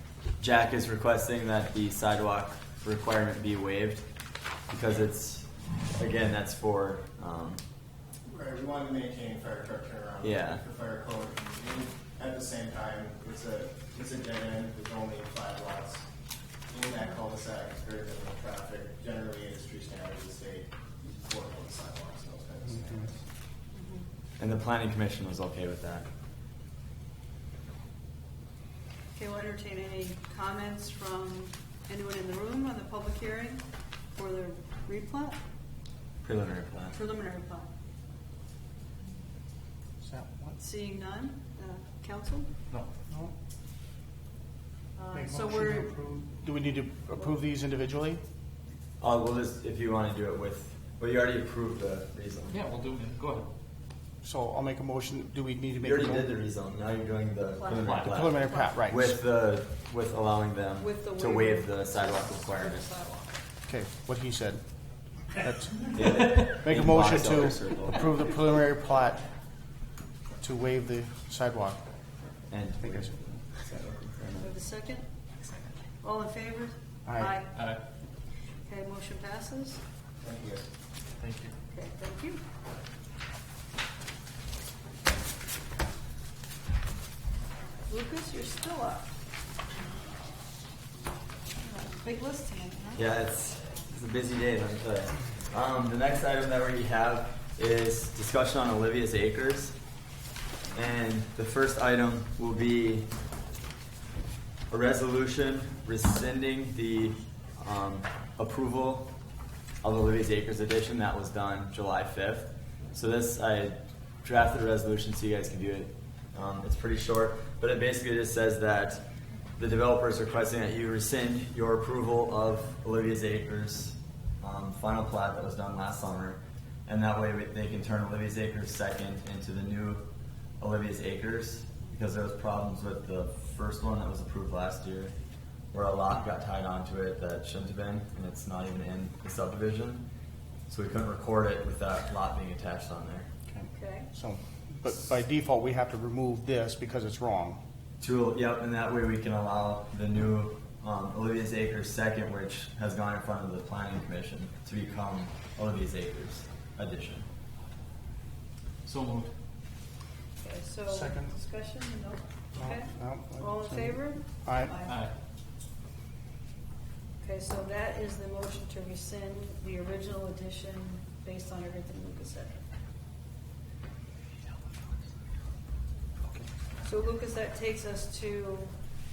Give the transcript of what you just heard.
Jack is requesting that the sidewalk requirement be waived because it's, again, that's for, um, Right, we wanted to maintain fire truck turnaround. Yeah. The fire code, and at the same time, it's a, it's a dead end, there's only five lots in that cul-de-sac, it's very minimal traffic, generally industry standards, the state, four on the sidewalks, and those kinds of standards. and the planning commission was okay with that. Okay, we'll entertain any comments from anyone in the room on the public hearing for the replat, Preliminary plat. preliminary plat. Is that one? Seeing none, uh, council? No. No. Uh, Make So motion to we're, approve. Do we need to approve these individually? Oh, well, this, if you wanna do it with, well, you already approved the rezone. Yeah, we'll do it. Go ahead. So I'll make a motion, do we need to You make? a already mo- did the rezone, now you're doing the Plat. preliminary Plat. plat. Preliminary plat, right. With the, with allowing them with the waiver. to waive the sidewalk requirement. Sidewalk. Okay, what he said. That's- Yeah. Make a In motion box elder to circle. approve the preliminary plat to waive the sidewalk. And I think I waive said- Do we have a second? All in favor? Aye. Aye. Okay, motion passes. Thank you guys. Thank you. Okay, thank you. Lucas, you're still up. Big list tonight, huh? Yeah, it's, it's a busy day, let me tell you. Um, the next item that we have is discussion on Olivia's Acres. And the first item will be a resolution rescinding the, um, approval of Olivia's Acres edition that was done July fifth. So this, I drafted a resolution so you guys can view it. Um, it's pretty short, but it basically just says that the developer is requesting that you rescind your approval of Olivia's Acres, um, final plat that was done last summer. And that way we- they can turn Olivia's Acres second into the new Olivia's Acres because there was problems with the first one that was approved last year where a lot got tied onto it that shouldn't have been and it's not even in the subdivision. So we couldn't record it with that lot being attached on there. Okay, So, but by default, we have to remove this because it's wrong. To, yep, and that way we can allow the new um, Olivia's Acres second, which has gone in front of the planning commission to become Olivia's Acres addition. So moved. okay, so Second. discussion, no? No, Okay. no, All in so- favor? Aye. Aye. Okay, so that is the motion to rescind the original edition based on everything Lucas said. So Lucas, that takes us to